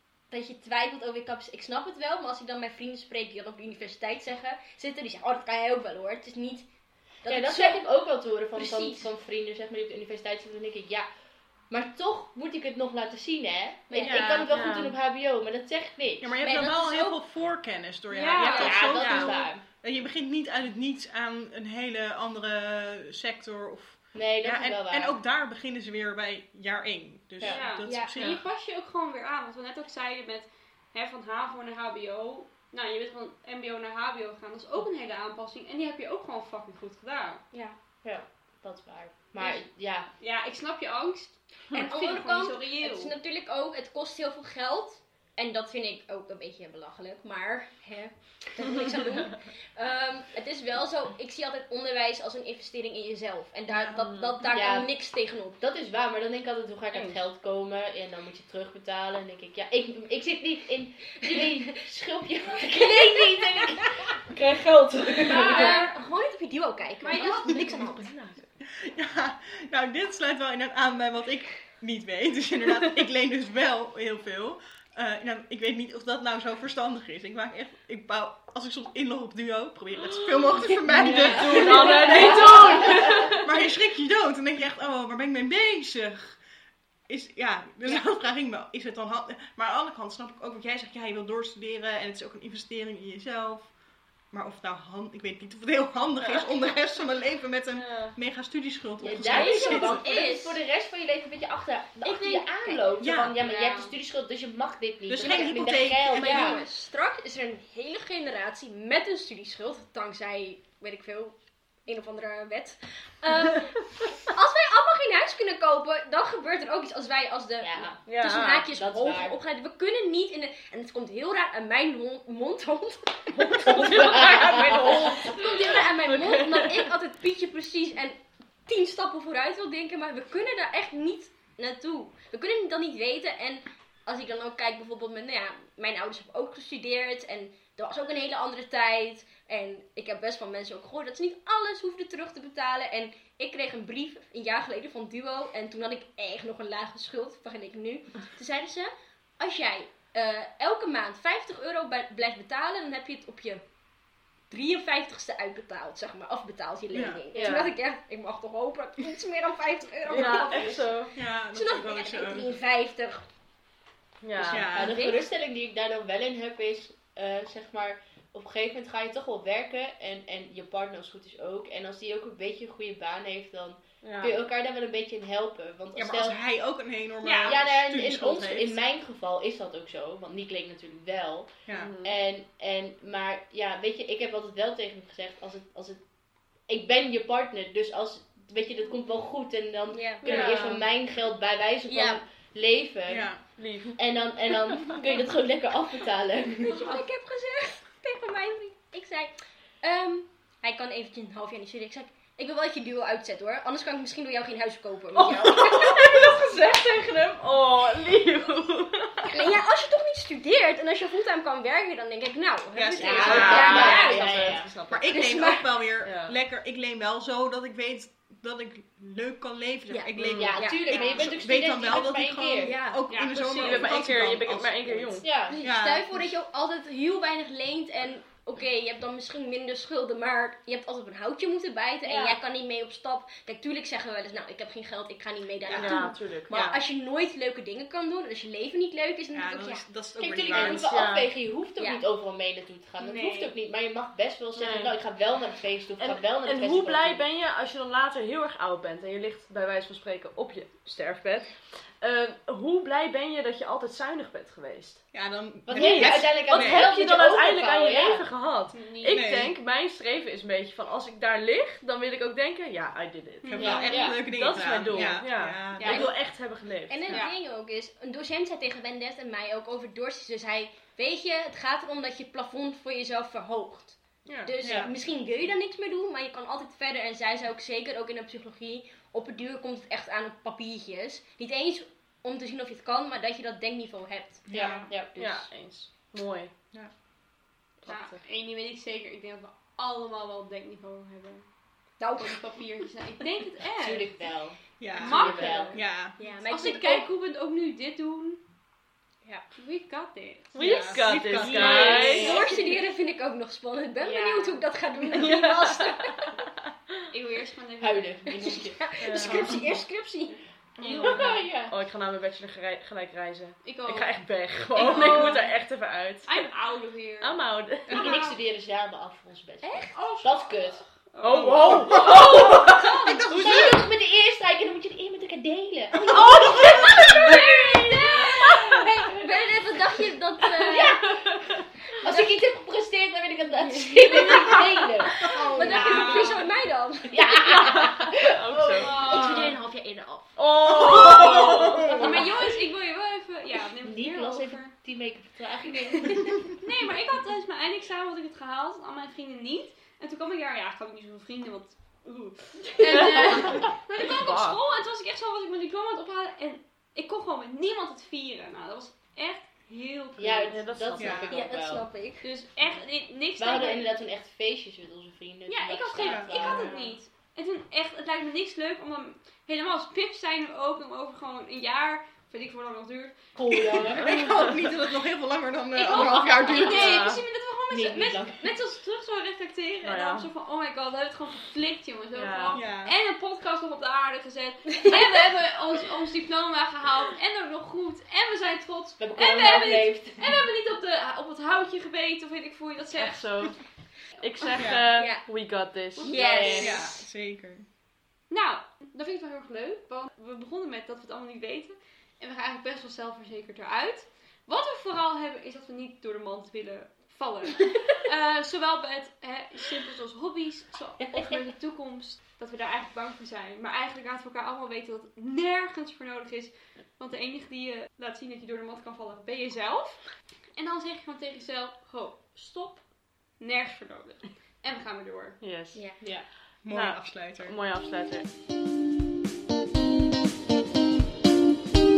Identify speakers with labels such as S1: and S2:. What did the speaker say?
S1: dat je twijfelt over je capaciteit. Ik snap het wel, maar als ik dan mijn vrienden spreek die dan op de universiteit zeggen, zitten die zeggen, oh dat kan jij ook wel hoor. Het is niet.
S2: ja,
S1: ik
S2: dat
S1: zo-
S2: krijg ik ook wel te horen van, van,
S1: Precies.
S2: van vrienden zeg maar, die op de universiteit zitten. Dan denk ik, ja, maar toch moet ik het nog laten zien, hè? Ik-
S1: Ja,
S2: ik kan het wel
S3: ja.
S2: goed doen op HBO, maar dat zegt niks.
S4: Ja, maar je hebt
S1: Nee,
S4: dan
S1: dat
S4: wel
S1: is
S4: heel
S1: ook-
S4: veel voorkennis door je.
S5: Ja.
S4: je hebt
S2: ja,
S4: al
S5: dat
S2: dat,
S4: zoveel-
S2: is waar.
S4: En Je begint niet uit het niets aan een hele andere sector. Of...
S2: Nee, dat
S4: Ja,
S2: is wel
S4: en,
S2: waar.
S4: en ook daar beginnen ze weer bij jaar 1. Dus
S5: Ja.
S4: dat is
S1: Ja.
S4: op zich...
S5: En je pas je ook gewoon weer aan. Wat we net ook zeiden met hè, van HAVO naar HBO. Nou, je bent van MBO naar HBO gegaan. Dat is ook een hele aanpassing. En die heb je ook gewoon fucking goed gedaan.
S1: Ja.
S2: Dat is waar. Maar ja,
S5: Ja, ik snap je angst. En
S1: aan
S5: ik
S1: de
S5: vind
S1: andere
S5: het gewoon niet
S1: kant,
S5: zo reëel.
S1: Het is natuurlijk ook, het kost heel veel geld. En dat vind ik ook een beetje belachelijk, maar hè, dat wil ik zo doen. Ehm, het is wel zo, ik zie altijd onderwijs als een investering in jezelf. En daar, dat, dat, daar
S2: Ja.
S1: kan niks tegenop.
S2: dat is waar. Maar dan denk ik altijd, hoe ga ik aan het
S3: Eens.
S2: geld komen? En dan moet je terugbetalen. En dan denk ik, ja, ik, ik zit niet in jullie schulpje. Ik weet niet, denk ik. Ik krijg geld.
S1: Maar eh, gewoon niet op je duo kijken,
S5: Maar
S1: maar
S5: ja.
S1: er is niks aan de hand.
S4: Ja, nou, dit sluit wel inderdaad aan bij wat ik niet weet. Dus inderdaad, ik leen dus wel heel veel. Eh, nou, ik weet niet of dat nou zo verstandig is. Ik maak echt, ik bouw, als ik soms inlog op duo, probeer het zoveel mogelijk te vermijden.
S3: Doe dan een nee,
S4: Maar je schrik je dood. Dan denk je echt, oh, waar ben ik mee bezig? Is, ja, dus dan vraag ik me, is het dan hand- Maar aan de andere kant snap ik ook wat jij zegt. Ja, je wil doorstuderen en het is ook een investering in jezelf. Maar of het nou hand, ik weet niet of het heel handig is om de rest van mijn leven met een mega studieschuld op
S2: Ja,
S4: te
S2: daar is
S1: het
S2: je
S1: zitten.
S2: bang voor. Dat
S1: Is.
S2: is voor de rest van je leven een beetje achter, achter
S1: denk-
S2: je aanloopt. Ja,
S4: Ja.
S2: van, ja maar
S5: Ja.
S2: je hebt een studieschuld, dus je mag dit niet.
S4: Dus
S2: Je
S4: geen
S2: mag minder
S4: hypotheek.
S2: geld.
S1: Maar
S2: Ja.
S1: jongens, straks is er een hele generatie met een studieschuld, dankzij, weet ik veel, een of andere wet. Ehm, als wij allemaal geen huis kunnen kopen, dan gebeurt er ook iets als wij als de
S2: Ja.
S1: tussen
S3: Ja,
S1: haakjes
S2: dat is
S1: hoger
S2: waar.
S1: opgeleid. We kunnen niet in de... En het komt heel raar aan mijn mond, mond rond.
S3: mijn hond.
S1: Het komt heel raar aan mijn mond, omdat ik altijd Pietje precies en tien stappen vooruit wil denken. Maar we kunnen daar echt niet naartoe. We kunnen dat niet weten. En als ik dan ook kijk bijvoorbeeld met... Nou ja, mijn ouders hebben ook gestudeerd. En dat was ook een hele andere tijd. En ik heb best van mensen ook gehoord dat ze niet alles hoefden terug te betalen. En ik kreeg een brief een jaar geleden van Duo. En toen had ik echt nog een lage schuld. Begin ik nu. Toen zeiden ze, als jij eh, elke maand 50 euro bij- blijft betalen, dan heb je het op je 53ste uitbetaald, zeg maar, afbetaald je lening.
S3: Ja.
S1: Toen
S3: Ja.
S1: dacht ik echt, ik mag toch hopen dat iets meer dan 50 euro
S3: Ja,
S1: betaald
S3: echt
S1: is.
S3: zo.
S4: Ja, dat
S1: Toen
S4: is
S1: dacht
S4: ook wel
S1: ik
S4: eens
S1: echt,
S4: zo.
S1: ik heb 53.
S3: Ja.
S4: Dus ja,
S2: Nou, de
S1: weet-
S2: geruststelling die ik daar dan wel in heb is, eh, zeg maar, op een gegeven moment ga je toch wel werken en, en je partner als het goed is ook. En als die ook een beetje een goede baan heeft, dan
S3: Ja.
S2: kun je elkaar daar wel een beetje in helpen. Want
S4: Ja, maar
S2: stel-
S4: als hij ook een enorme
S5: Ja,
S2: ja, nou, in, in,
S4: studieschuld
S2: ons,
S4: heeft.
S2: in mijn geval is dat ook zo, want Nick leek natuurlijk wel.
S4: Ja.
S3: Mhm.
S2: En, en, maar ja, weet je, ik heb altijd wel tegen hem gezegd, als het, als het, ik ben je partner, dus als, weet je, dat komt wel goed. En dan
S1: Ja.
S2: kunnen we
S3: Ja.
S2: eerst van mijn geld bij wijze van
S5: Ja.
S2: leven.
S4: Ja.
S3: Lief.
S2: En, dan, en dan kun je dat gewoon lekker afbetalen.
S1: Weet je wat ik heb gezegd tegen mijn vriend? Ik zei, ehm, hij kan eventjes een half jaar niet studeren. Ik zei, ik wil wel dat je duo uitzet hoor. Anders kan ik misschien door jou geen huis kopen. Met jou.
S3: Gezegd tegen hem. Oh, lief.
S1: En ja, als je toch niet studeert en als je fulltime kan werken, dan denk ik, nou,
S4: Ja,
S1: heb je
S4: ja,
S1: het.
S4: ja,
S2: ja,
S3: ik snap
S2: ja,
S3: het,
S2: ja.
S3: ik snap
S4: Maar
S3: het.
S4: ik
S1: Dus
S4: leen
S1: maar-
S4: ook wel weer
S3: Ja.
S4: lekker. Ik leen wel zo dat ik weet dat ik leuk kan leven. zeg.
S1: Ja.
S4: Ik leen
S2: Ja,
S1: Ja.
S2: tuurlijk, maar je bent ook
S4: Ik weet
S2: student,
S4: dan wel
S2: je bent
S4: dat
S2: maar
S4: ik
S2: één
S4: gewoon
S2: keer.
S1: Ja.
S4: ook
S6: Ja,
S4: in de zomer
S3: Precies, je
S4: op
S3: bent maar één
S4: vakantie
S3: keer, je
S4: kan
S3: bent
S4: als-
S3: maar één keer jong.
S2: Ja,
S4: Ja.
S1: Dus Stel je voor dat je ook altijd heel weinig leent en oké, je hebt dan misschien minder schulden, maar je hebt altijd op een houtje moeten bijten en
S2: Ja.
S1: jij kan niet mee op stap. Kijk, tuurlijk zeggen we wel eens, nou, ik heb geen geld, ik ga niet mee daar
S4: Ja.
S1: naartoe.
S3: Ja, natuurlijk.
S1: Maar
S4: Ja.
S1: als je nooit leuke dingen kan doen, en als je leven niet leuk is, dan
S4: Ja,
S1: denk ik
S4: dat
S1: ook, ja,
S4: is, dat is ook
S2: Kijk,
S4: weer niet
S2: natuurlijk,
S4: waar.
S2: je moet
S3: waard.
S2: wel
S3: Ja.
S2: afwegen. Je hoeft ook
S1: Ja.
S2: niet overal mee naartoe te gaan. Dat
S6: Nee.
S2: hoeft ook niet. Maar je mag best wel zeggen,
S3: Nee.
S2: nou, ik ga wel naar het feest of ik ga wel naar het
S3: En
S2: festival.
S3: hoe blij ben je als je dan later heel erg oud bent en je ligt bij wijze van spreken op je sterfbed? Eh, hoe blij ben je dat je altijd zuinig bent geweest?
S4: Ja, dan
S2: Wat
S4: heb
S2: heb
S4: je
S2: je
S4: echt-
S2: uiteindelijk aan
S3: Wat
S2: de
S4: nee.
S3: heb
S2: helft
S3: je
S2: moet
S3: dan uiteindelijk aan je
S2: overhouden, ja.
S3: leven gehad?
S5: Niet.
S3: Ik
S4: Nee.
S3: denk, mijn streven is een beetje van als ik daar lig, dan wil ik ook denken, ja, I did it.
S4: Ik heb
S2: Ja,
S4: wel echt
S2: ja.
S4: leuke dingen
S3: Dat is mijn
S4: gedaan.
S3: doel,
S4: Ja.
S3: ja.
S4: Ja.
S5: Ja.
S3: ik wil echt hebben geleefd.
S1: En het
S5: Ja.
S1: ding ook is, een docent zei tegen Wendet en mij ook over dorstjes. Dus hij, weet je, het gaat erom dat je het plafond voor jezelf verhoogt.
S3: Ja.
S1: Dus
S4: Ja.
S1: misschien wil je daar niks mee doen, maar je kan altijd verder. En zij zei ook zeker, ook in de psychologie, op het duur komt het echt aan op papiertjes. Niet eens om te zien of je het kan, maar dat je dat denkniveau hebt.
S2: Ja, ja.
S1: Dus.
S3: Ja, eens. Mooi.
S4: Ja.
S5: Ja,
S3: Prachtig.
S5: één ding weet ik zeker. Ik denk dat we allemaal wel een denkniveau hebben.
S1: Nou,
S5: Op die papiertjes. Nou, ik denk het echt.
S2: Natuurlijk wel.
S4: Ja.
S2: Maar-
S5: Mag wel.
S4: Ja.
S1: ja, maar
S5: Als
S1: vind
S5: ik
S1: het ook-
S5: kijk hoe we het ook nu dit doen.
S1: Ja.
S5: We got this.
S3: We
S4: Ja.
S3: got this,
S4: Ja.
S3: guys.
S5: Ja.
S1: Doorstuderen vind ik ook nog spannend. Ik ben
S5: Ja.
S1: benieuwd hoe ik dat ga doen met die master.
S5: Ik wil eerst gewoon even...
S2: Huilen. in een hoekje.
S3: Ja.
S1: Scriptie, eerst scriptie.
S5: Heel.
S2: ja.
S3: Oh, ik ga naar mijn bachelor gerei- gelijk reizen.
S5: Ik ook.
S3: Ik ga echt weg. Gewoon.
S5: Ik
S3: Oh. Ik,
S5: ook.
S3: moet daar echt even uit.
S5: I'm out of here.
S3: I'm out.
S2: Nick en ik studeren samen af ons best.
S5: Oh,
S2: Dat is kut.
S3: Oh, wow.
S4: Ik dacht,
S2: Maar je moet met de eerste en dan moet je het eerst met elkaar delen.
S3: Oh,
S1: Hey, Bernadette, wat dacht je dat... eh,
S2: Als ik iets heb gepresteerd, dan wil ik het laten zien en niet delen.
S1: Wat dacht je van Friso en mij dan?
S3: Ook zo.
S1: Ik studeer een half jaar eerder af.
S3: Oh.
S5: Ja, Ah. maar jongens, ik wil je wel even... Ja, neem het
S2: Nick
S5: hier
S2: las
S5: over.
S2: even 10 weken vertraging.
S5: Nee, maar ik had tijdens mijn eindexamen had ik het gehaald. en Al mijn vrienden niet. En toen kwam ik daar... Ja, ik had ook niet zoveel vrienden, want... Oeh. En eh, maar toen kwam ik op
S3: Bah.
S5: school. En toen was ik echt zo... Was ik mijn diploma aan het ophalen. En ik kon gewoon met niemand het vieren. Nou, dat was echt heel cool.
S2: Ja,
S3: Ja, dat
S2: dat snap
S4: snap
S2: ik
S1: Ja,
S2: ook
S1: dat
S2: wel.
S1: snap ik.
S5: Dus echt ni- niks
S2: We hadden
S5: tegen-
S2: inderdaad toen echt feestjes met onze vrienden.
S5: Ja, ik had, geen,
S2: het
S5: ik had het niet. En toen echt, het lijkt me niks leuk om hem, helemaal als pip zijn we ook, om over gewoon een jaar, weet ik voor lang nog duurt.
S4: Ik hoop niet dat het nog heel veel langer dan eh,
S5: Ik hoop-
S4: anderhalf jaar
S5: Nee,
S4: duurt.
S3: Ja.
S5: misschien dat we gewoon met,
S2: Nee, niet
S5: z'n-
S2: lang.
S5: met, met z'n allen terug zo reflecteren
S3: Nou
S5: en
S3: ja.
S5: dan zo van, oh my god, we hebben het gewoon geflikt jongens. We hebben
S3: Ja.
S5: gewoon-
S4: Ja.
S5: En een podcast nog op de aarde gezet. en we hebben ons, ons diploma gehaald en ook nog goed. En we zijn trots.
S2: We hebben
S5: En we
S2: corona
S5: hebben niet-
S2: overleefd.
S5: En we hebben niet op, de, op het houtje gebeten, of weet ik hoe je dat zegt.
S3: Echt zo. Ik zeg,
S4: Ja.
S3: eh,
S1: Ja.
S3: we got this.
S1: Yes.
S4: Ja, zeker.
S5: Nou, dat vind ik wel heel erg leuk. Want we begonnen met dat we het allemaal niet weten. En we gaan eigenlijk best wel zelfverzekerd eruit. Wat we vooral hebben is dat we niet door de mand willen vallen. Eh, zowel bij het hè, simpels als hobby's, zo- of met de toekomst. Dat we daar eigenlijk bang voor zijn. Maar eigenlijk laten we elkaar allemaal weten dat het nergens voor nodig is. Want de enige die je laat zien dat je door de mand kan vallen, ben jezelf. En dan zeg je gewoon tegen jezelf, ho, stop, nergens voor nodig. En we gaan weer door.
S3: Yes.
S1: Ja.
S4: Mooie
S3: Nou.
S4: afsluiter.
S3: Mooi afsluiter.